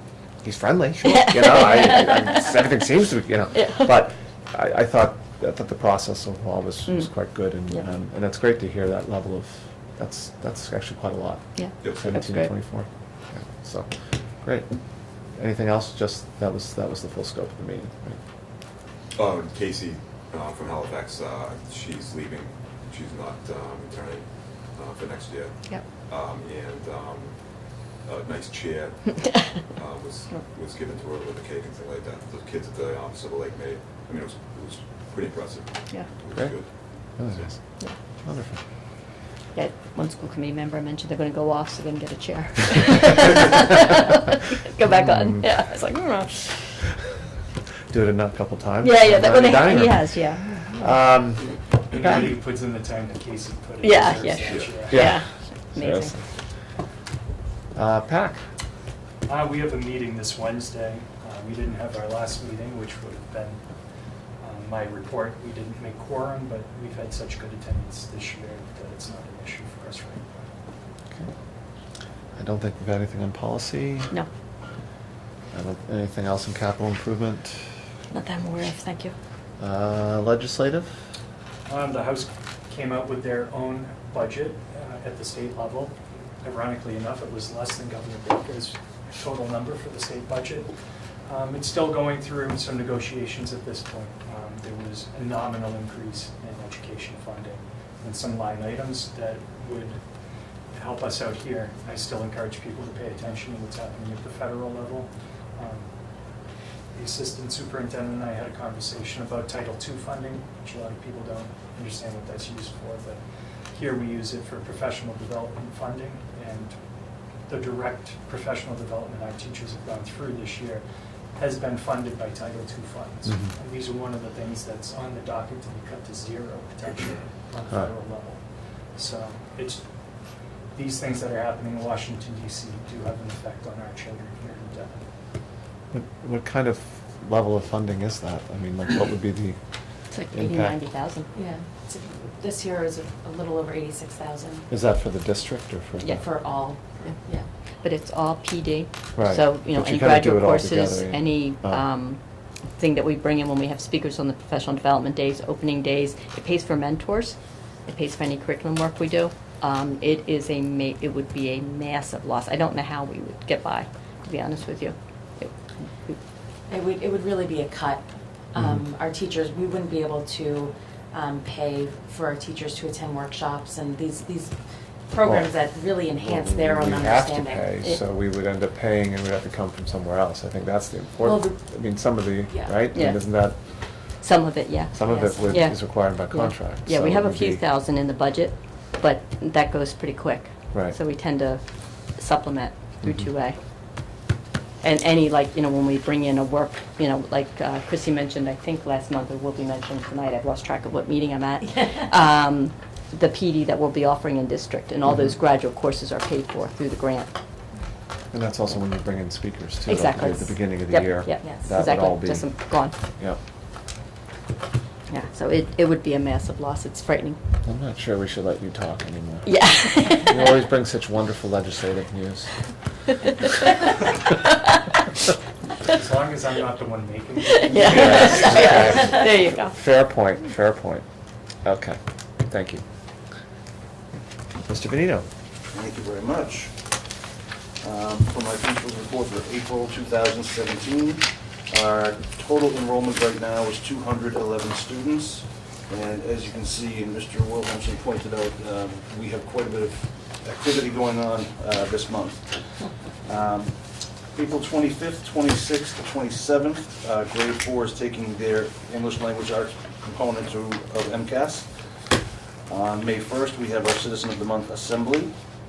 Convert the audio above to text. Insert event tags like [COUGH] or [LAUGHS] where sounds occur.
he's [LAUGHS] friendly, sure. you know, I, I, I, everything seems to, be, you know. Yeah. But I, I thought I thought the process overall was, was Mm. quite good, and, um, Yeah. and and it's great to hear that level of. That's that's actually quite a lot. Yeah, Yes. that's Seventeen to great. twenty-four. Yeah, So, great. Anything else? Just, that was, that was the full scope of the meeting. right? Um, Casey, uh, from Halifax, uh, she's leaving, she's not, um, returning, uh, for next year. Yep. Um, and, um, a nice chair, uh, was, was given to her with a cake and things like that. The kids at the Office of the Lake made, I mean, it was, it was pretty impressive. Yeah. It was Great. good. Really nice. Yeah. Wonderful. [LAUGHS] Yeah, one school committee member mentioned they're gonna go off, so they're gonna get a chair. Go back on, Mm. yeah, I was like, mm. Do it a couple times. yeah, yeah, that Around one, the dining he room. has, yeah. Um, Anybody who puts in the time that Casey put in. Yeah, deserves yeah. Yeah. that chair. Yeah, yeah. amazing. Seriously. Uh, PAC, Uh, we have a meeting this Wednesday. Uh, we didn't have our last meeting, which would have been um, my report. We didn't make quorum, but we've had such good attendance this year that it's not an issue for us right now. Okay. I don't think we've got anything on policy. No, I don't, anything else in capital improvement? not that I'm aware of, thank you. Uh, legislative? Um, the House came out with their own budget uh, at the state level. Ironically enough, it was less than Governor Baker's total number for the state budget. Um, it's still going through some negotiations at this point. Um, there was a nominal increase in education funding and some line items that would help us out here. I still encourage people to pay attention to what's happening at the federal level. Um, the assistant superintendent and I had a conversation about Title II funding, which a lot of people don't understand what that's used for, but here we use it for professional development funding, and the direct professional development our teachers have gone through this year has been funded by Title II funds. Mhm. And these are one of the things that's on the docket to be cut to zero potentially on the Huh. federal level. So it's, these things that are happening in Washington DC do have an effect on our children here in Devon. What, what kind of level of funding is that? I mean, like, what would be the? It's like Impact. eighty, ninety thousand. Yeah, it's a- this year is a a little over 86,000. Is that for the district or for? the- Yeah, For all, yeah. But it's all PD. Right. So, you know, But you kinda do any graduate it all courses, together, yeah. any Oh. um, thing that we bring in when we have speakers on the professional development days, opening days, it pays for mentors, it pays for any curriculum work we do. Um, It is a ma, it would be a massive loss. I don't know how we would get by, to be honest with you. It- we- It would, it would really be a cut. Um, Mhm. Our teachers, we wouldn't be able to um, pay for our teachers to attend workshops and these, these programs Well, that really enhance Well, their own we understanding. have to pay, It- so we would end up paying, and we'd have to come from somewhere else. I think that's the Well, important. the- I mean, some of the Yeah. right. I mean, Yeah. isn't that Some of it, yeah. some of it Yes. would, Yeah. is required by Yeah. contract? Yeah, so we it have a would few be- thousand in the budget, but that goes pretty quick. Right. So we tend to supplement through Mhm. two A. And any, like, you know, when we bring in a work, you know, like uh, Chrissy mentioned, I think last month, or will be mentioned tonight, I've lost track of what meeting I'm at. um, The PD that we'll be offering in district, and all those Mhm. graduate courses are paid for through the grant. And that's also when you bring in speakers too. like Exactly. At the beginning of the Yep, year. yep, Yes. That would all exactly, be. just some- gone. Yep. Yeah, so it, it would be a massive loss, it's frightening. I'm not sure we should let you talk anymore. Yeah. [LAUGHS] You always bring such wonderful legislative news. As long as I'm not the one making [LAUGHS] it. Yeah. Yes, okay. There you go. Fair point, fair point. Okay, thank you. Mr. Benito? Thank you very much. Um, For my principal's report for April 2017, our total enrollment right now is 211 students. And as you can see, and Mr. Williamson pointed out, um, we have quite a bit of activity going on uh, this month. Um, April 25th, 26th, to 27th, uh, grade four is taking their English language arts component to- of MCAS. On May 1st, we have our Citizen of the Month Assembly.